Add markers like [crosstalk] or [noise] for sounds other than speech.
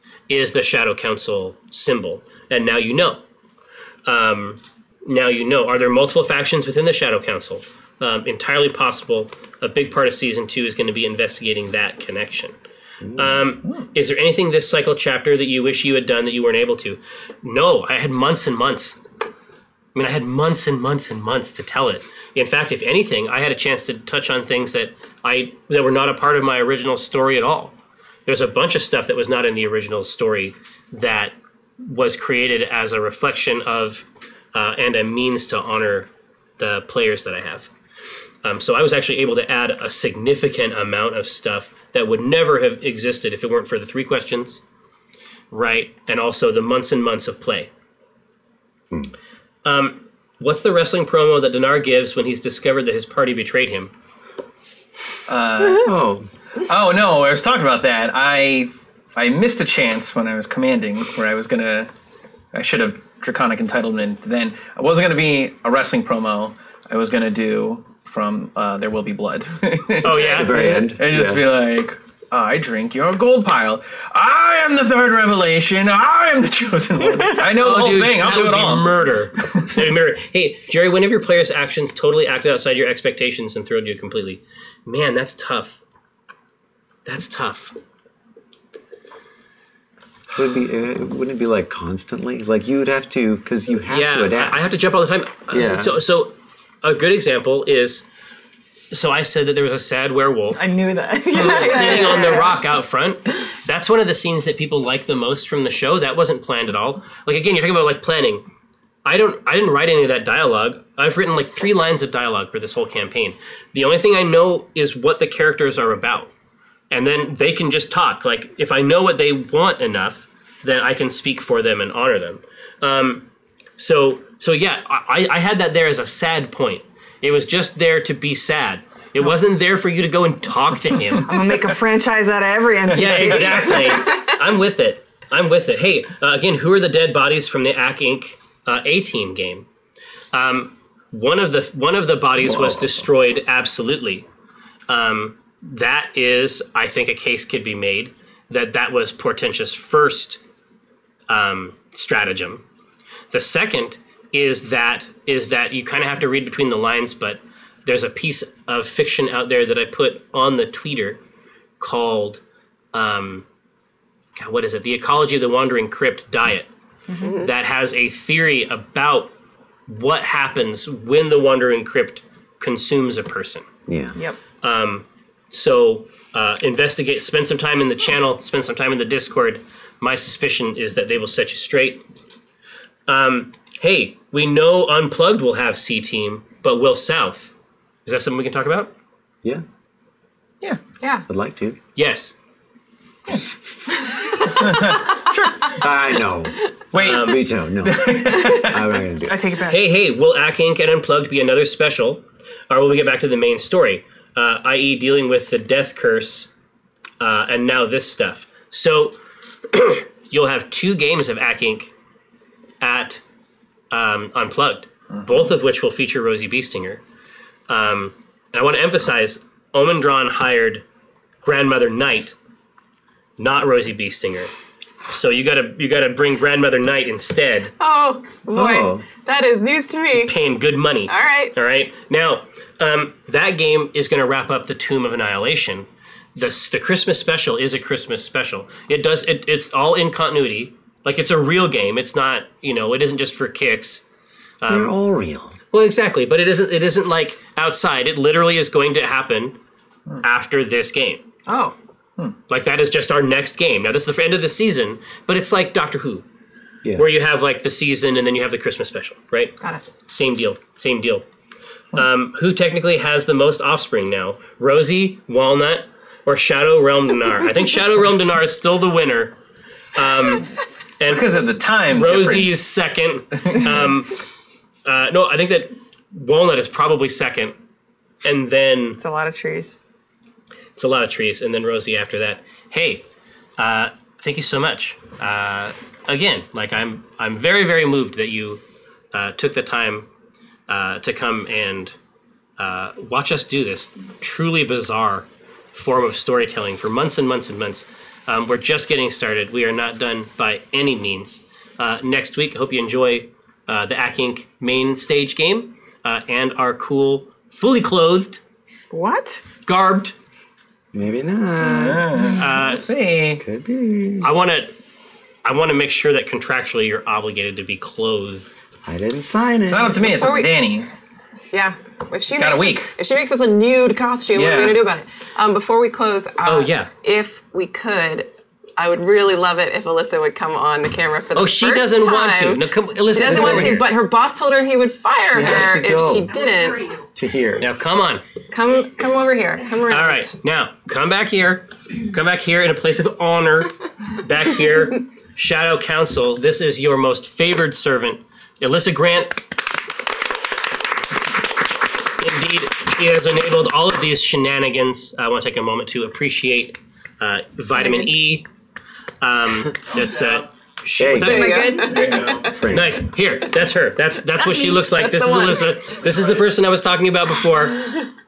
is the Shadow Council symbol, and now you know. Um, now you know. Are there multiple factions within the Shadow Council? Um, entirely possible. A big part of season two is going to be investigating that connection. Um, is there anything this cycle chapter that you wish you had done that you weren't able to? No, I had months and months. I mean, I had months and months and months to tell it. In fact, if anything, I had a chance to touch on things that I that were not a part of my original story at all. There's a bunch of stuff that was not in the original story that was created as a reflection of uh, and a means to honor the players that I have. Um, so I was actually able to add a significant amount of stuff that would never have existed if it weren't for the three questions, right? And also the months and months of play. Um, what's the wrestling promo that Dinar gives when he's discovered that his party betrayed him? Oh, Oh no, I was talking about that. I I missed a chance when I was commanding where I was gonna I should have draconic entitlement then. I wasn't gonna be a wrestling promo. I was gonna do from uh, There Will Be Blood. [laughs] Oh the yeah, very end. and just yeah. be like, I drink your gold pile. I am the third revelation. I am the chosen one. I know the whole Oh, Dude, thing. Oh, I'll that do would it be all. [laughs] Murder. That'd be murder. Hey, Jerry, when have your players' actions totally acted outside your expectations and thrilled you completely? Man, that's tough. That's tough. Would it be, uh, wouldn't it be like constantly? Like you would have to, because you have to yeah, adapt. I I have to jump all the time. Uh, Yeah. So, so a good example is, so I said that there was a sad werewolf I knew that. [laughs] yeah, sitting on the rock out front. That's one of the scenes that people like the most from the show. That wasn't planned at all. Like again, you're talking about like planning. I don't. I didn't write any of that dialogue. I've written like three lines of dialogue for this whole campaign. The only thing I know is what the characters are about, and then they can just talk. Like if I know what they want enough, then I can speak for them and honor them. Um, so so yeah, I, I had that there as a sad point. It was just there to be sad. It wasn't there for you to go and talk to him. I'm gonna make a franchise out of every NPC. Yeah, exactly. I'm with it. I'm with it. Hey, uh, again, who are the dead bodies from the Ack Inc. Uh, A Team game? Um, one of the one of the bodies was destroyed absolutely. Um, that is, I think, a case could be made that that was Portentia's first um, stratagem. The second is that is that you kind of have to read between the lines, but there's a piece of fiction out there that I put on the tweeter called um, God, what is it? The Ecology of the Wandering Crypt Diet that has a theory about what happens when the Wandering Crypt consumes a person. yeah. Yep. So uh, investigate. Spend some time in the channel. Spend some time in the Discord. My suspicion is that they will set you straight. Um, hey, we know Unplugged will have C Team, but will South? Is that something we can talk about? Yeah. Yeah. Yeah. I'd like to. Yes. I know. Wait, Um, Me too. No. I'm not gonna do. I It. take it back. Hey, hey, will Ack Inc. and Unplugged be another special, or will we get back to the main story, uh, i.e., dealing with the death curse uh, and now this stuff? So [clears throat] you'll have two games of Ack Inc. at um, Unplugged, both of which will feature Rosie Beestinger. Um, and I want to emphasize Omendron hired Grandmother Knight, not Rosie Beestinger. So you gotta you gotta bring Grandmother Knight instead, Oh boy, Oh. that is news to me. paying good money. All right. All right. Now, um, that game is going to wrap up the Tomb of Annihilation. The, s- the Christmas special is a Christmas special. It does. It, it's all in continuity. Like it's a real game. It's not. You know, it isn't just for kicks. They're all real. Well, exactly. But it isn't. It isn't like outside. It literally is going to happen after this game. Oh. Like that is just our next game. Now this is the end of the season, but it's like Doctor Who, Yeah. where you have like the season and then you have the Christmas special, right? Got it. Same deal. Same deal. Um, who technically has the most offspring now? Rosie, Walnut, or Shadow Realm Dinar? I think Shadow Realm Dinar is still the winner. because of the time Rosie's difference. second. Um, uh, no, I think that Walnut is probably second. And then It's a lot of trees. it's a lot of trees. And then Rosie after that. Hey, uh, thank you so much. Uh, again, like I'm, I'm very, very moved that you uh, took the time uh, to come and uh, watch us do this truly bizarre form of storytelling for months and months and months. Um, we're just getting started. We are not done by any means. Uh, next week, I hope you enjoy uh, the Akink main stage game uh, and our cool, fully clothed, What? garbed. Maybe not. We'll see. Could be. I want to. I want to make sure that contractually you're obligated to be clothed. I didn't sign it. It's not up to me. It's up Or to we- Danny. Yeah. If she Got a makes week. Us, if she makes us a nude costume, what are Yeah. we gonna do about it? Um, before we close, uh, Oh, yeah. If we could, I would really love it if Alyssa would come on the camera for the Oh, she first doesn't want to. time. No, come, Alyssa, she doesn't come want over to, here. but her boss told her he would fire has her to if go. she didn't. to hear. now come on. Come, come over here. Come around. All right, now come back here. Come back here in a place of honor. Back here, Shadow Council. This is your most favored servant, Alyssa Grant. Indeed, he has enabled all of these shenanigans. I want to take a moment to appreciate uh, vitamin E. Um, that's uh, Hey, There Am you I go. good? bring it. Nice. Here, that's her. That's that's, what she me. looks like. That's this the one. is Alyssa. This is the person I was talking about [laughs] before.